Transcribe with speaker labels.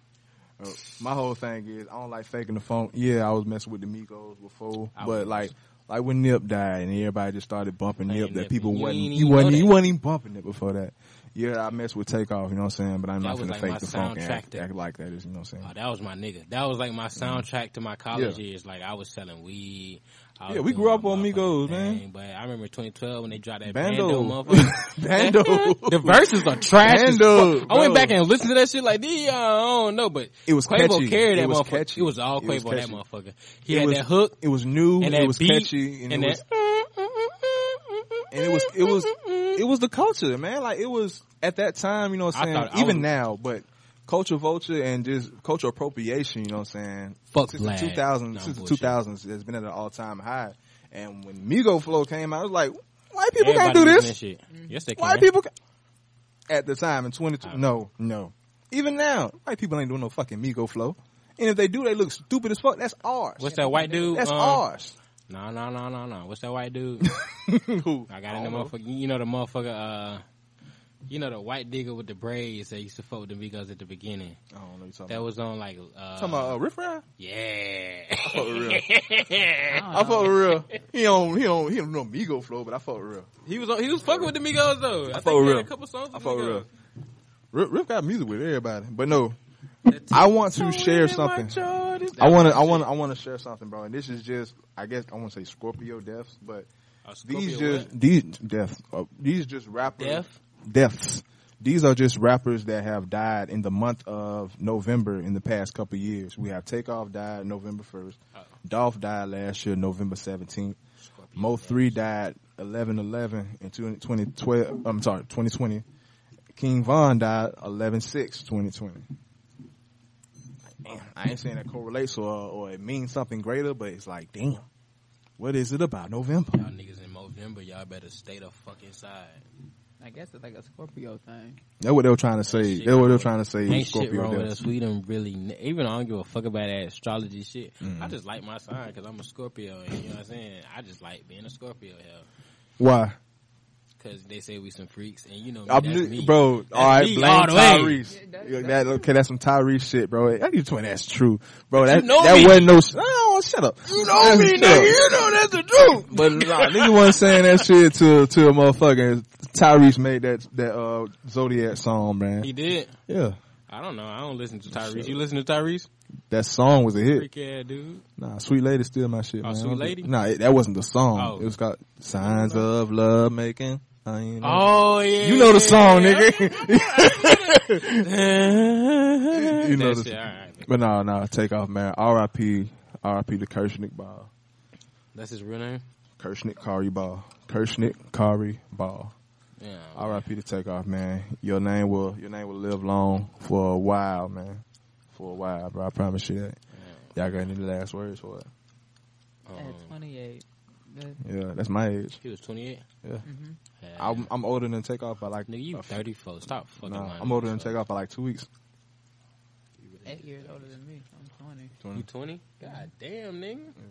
Speaker 1: Uh, My whole thing is I don't like faking the funk. Yeah, I was messing with the Migos before,
Speaker 2: I
Speaker 1: but
Speaker 2: was.
Speaker 1: like like when Nip died and everybody just started bumping
Speaker 2: Playing
Speaker 1: Nip, that
Speaker 2: Nip.
Speaker 1: people
Speaker 2: You
Speaker 1: wasn't
Speaker 2: ain't
Speaker 1: you
Speaker 2: even
Speaker 1: wasn't
Speaker 2: know
Speaker 1: you
Speaker 2: that.
Speaker 1: wasn't even bumping it before that. Yeah, I messed with Takeoff, you know what I'm saying, but I'm
Speaker 2: That
Speaker 1: not
Speaker 2: was
Speaker 1: gonna
Speaker 2: like my
Speaker 1: fake the funk and
Speaker 2: soundtrack
Speaker 1: act,
Speaker 2: that-
Speaker 1: act like that is you know what I'm saying.
Speaker 2: Oh, that was my nigga. That was like my soundtrack to my college
Speaker 1: Mm. Yeah.
Speaker 2: years. Like I was selling weed. I was
Speaker 1: Yeah, we
Speaker 2: doing
Speaker 1: grew
Speaker 2: my
Speaker 1: up on
Speaker 2: motherfucking
Speaker 1: Migos, man.
Speaker 2: thing, But I remember 2012 when they dropped that Bando,
Speaker 1: Bando,
Speaker 2: motherfucker.
Speaker 1: Bando,
Speaker 2: the verses are trash. as
Speaker 1: Bando,
Speaker 2: fuck. I went
Speaker 1: bro.
Speaker 2: back and listened to that shit. Like, "Dee, uh, I don't know, but
Speaker 1: It was
Speaker 2: Quavo
Speaker 1: catchy.
Speaker 2: carried that
Speaker 1: It was
Speaker 2: motherfucker.
Speaker 1: catchy.
Speaker 2: It was all
Speaker 1: It was
Speaker 2: Quavo that
Speaker 1: catchy.
Speaker 2: motherfucker. He
Speaker 1: It
Speaker 2: had
Speaker 1: was-
Speaker 2: that hook
Speaker 1: It was new,
Speaker 2: and that
Speaker 1: it was
Speaker 2: beat
Speaker 1: catchy, and,
Speaker 2: and
Speaker 1: it was
Speaker 2: that.
Speaker 1: and it was it was it was the culture, man. Like it was at that time, you know what I'm
Speaker 2: I
Speaker 1: saying?
Speaker 2: thought I
Speaker 1: Even
Speaker 2: was-
Speaker 1: now, but culture vulture and just cultural appropriation, you know what I'm saying?
Speaker 2: Fuck
Speaker 1: since the
Speaker 2: Vlad.
Speaker 1: 2000
Speaker 2: No,
Speaker 1: since the
Speaker 2: bullshit.
Speaker 1: 2000s has been at an all-time high. And when Migo Flow came out, I was like, white people
Speaker 2: Everybody
Speaker 1: can't do
Speaker 2: was
Speaker 1: this.
Speaker 2: in that Shit. Yes, they
Speaker 1: White
Speaker 2: can.
Speaker 1: people ca- at the time in 22
Speaker 2: Oh.
Speaker 1: no, no. Even now, white people ain't doing no fucking Migo Flow. And if they do, they look stupid as fuck. That's ours.
Speaker 2: What's that white dude?
Speaker 1: That's
Speaker 2: um,
Speaker 1: ours.
Speaker 2: No, no, no, no, no. What's that white dude?
Speaker 1: Who?
Speaker 2: I got in the
Speaker 1: don't know.
Speaker 2: motherfucker. You know the motherfucker. Uh, you know the white digger with the braids that used to fuck with the Migos at the beginning.
Speaker 1: I don't know what you're talking
Speaker 2: That
Speaker 1: about.
Speaker 2: was on like. Uh,
Speaker 1: Talking about uh, Riff Raff?
Speaker 2: yeah.
Speaker 1: Oh, real.
Speaker 3: don't
Speaker 1: I
Speaker 3: know.
Speaker 1: fuck with real. He don't he don't he don't know Migo flow, but I fuck with real.
Speaker 2: he was on, he was fucking with the Migos though. I,
Speaker 1: fuck
Speaker 2: think
Speaker 1: with
Speaker 2: he had
Speaker 1: real.
Speaker 2: a couple songs.
Speaker 1: I
Speaker 2: With
Speaker 1: fuck with real.
Speaker 2: Migos.
Speaker 1: Rip, Rip got music with everybody, but no, I want to share something. I want to I want to I want to share something, bro. And this is just I guess I want to say Scorpio deaths, but
Speaker 2: Oh, Scorpio
Speaker 1: these
Speaker 2: what?
Speaker 1: just these deaths uh, these just rappers
Speaker 2: Death?
Speaker 1: deaths. These are just rappers that have died in the month of November in the past couple years. We have Takeoff died November first.
Speaker 2: Uh-oh.
Speaker 1: Dolph died last year November seventeenth.
Speaker 2: Scorpio
Speaker 1: Mo
Speaker 2: death.
Speaker 1: three died 11-11 in 20- 2012. I'm sorry, twenty twenty. King Von died 11-6, 2020. Damn, I ain't saying that correlates or or it means something greater, but it's like, damn, what is it about
Speaker 2: Y'all
Speaker 1: November?
Speaker 2: niggas in November, y'all better stay the fuck inside.
Speaker 3: I guess it's like a Scorpio thing.
Speaker 1: That's what they were trying to say.
Speaker 2: shit
Speaker 1: That's what
Speaker 2: wrong
Speaker 1: they were
Speaker 2: with-
Speaker 1: trying to say.
Speaker 2: Ain't shit
Speaker 1: Scorpio
Speaker 2: wrong with
Speaker 1: deaths.
Speaker 2: us. We don't really, even though I don't give a fuck about that astrology shit.
Speaker 1: Mm.
Speaker 2: I just like my sign because I'm a Scorpio. And you know what I'm saying? I just like being a Scorpio. Hell,
Speaker 1: Why?
Speaker 2: Because they say we some freaks, and you know, me,
Speaker 1: I'm
Speaker 2: that's
Speaker 1: li-
Speaker 2: me.
Speaker 1: bro. all right,
Speaker 2: me
Speaker 1: blame
Speaker 2: all the way.
Speaker 1: Tyrese.
Speaker 3: Yeah, that's-
Speaker 1: Yeah, that-
Speaker 3: that's-
Speaker 1: okay, that's some Tyrese shit, bro. I need to tell you that's true, bro. That
Speaker 2: you know
Speaker 1: that
Speaker 2: me.
Speaker 1: wasn't no. Sh- oh, shut up. You know me, nigga. You know that's the truth. But nah, nigga wasn't saying that shit to to a motherfucker. Tyrese made that that uh Zodiac song, man.
Speaker 2: He did.
Speaker 1: Yeah,
Speaker 2: I don't know. I don't listen to Tyrese. You listen to Tyrese?
Speaker 1: that song was a hit.
Speaker 2: Freak ass dude.
Speaker 1: Nah, Sweet Lady still my shit,
Speaker 2: Oh,
Speaker 1: man.
Speaker 2: Sweet
Speaker 1: I don't
Speaker 2: Lady?
Speaker 1: think- Nah, it, that wasn't the song.
Speaker 2: Oh.
Speaker 1: It was called Signs of Love Making. I ain't know.
Speaker 2: Oh yeah.
Speaker 1: You know the song,
Speaker 2: yeah, yeah.
Speaker 1: nigga.
Speaker 2: you
Speaker 1: know
Speaker 2: know
Speaker 1: the-
Speaker 2: shit. All right,
Speaker 1: But no, no, take off, man. R.I.P. R.I.P. to Kershnick Ball.
Speaker 2: That's his real name.
Speaker 1: Kershnick Kari Ball. Kershnick Kari Ball.
Speaker 2: Yeah.
Speaker 1: R.I.P. to take off, man. Your name will your name will live long for a while, man. For a while, bro. I promise you that. Y'all got any last words for it?
Speaker 2: Um,
Speaker 3: At 28. That-
Speaker 1: Yeah, that's my age.
Speaker 2: he was 28.
Speaker 1: Yeah.
Speaker 3: mhm.
Speaker 1: I'm, I'm older than Takeoff by like.
Speaker 2: Nigga, you
Speaker 1: a f-
Speaker 2: 34. Stop fucking
Speaker 1: nah,
Speaker 2: lying.
Speaker 1: I'm older than Takeoff by like two weeks.
Speaker 3: Eight years older than me. I'm 20.
Speaker 2: You 20? God damn, nigga.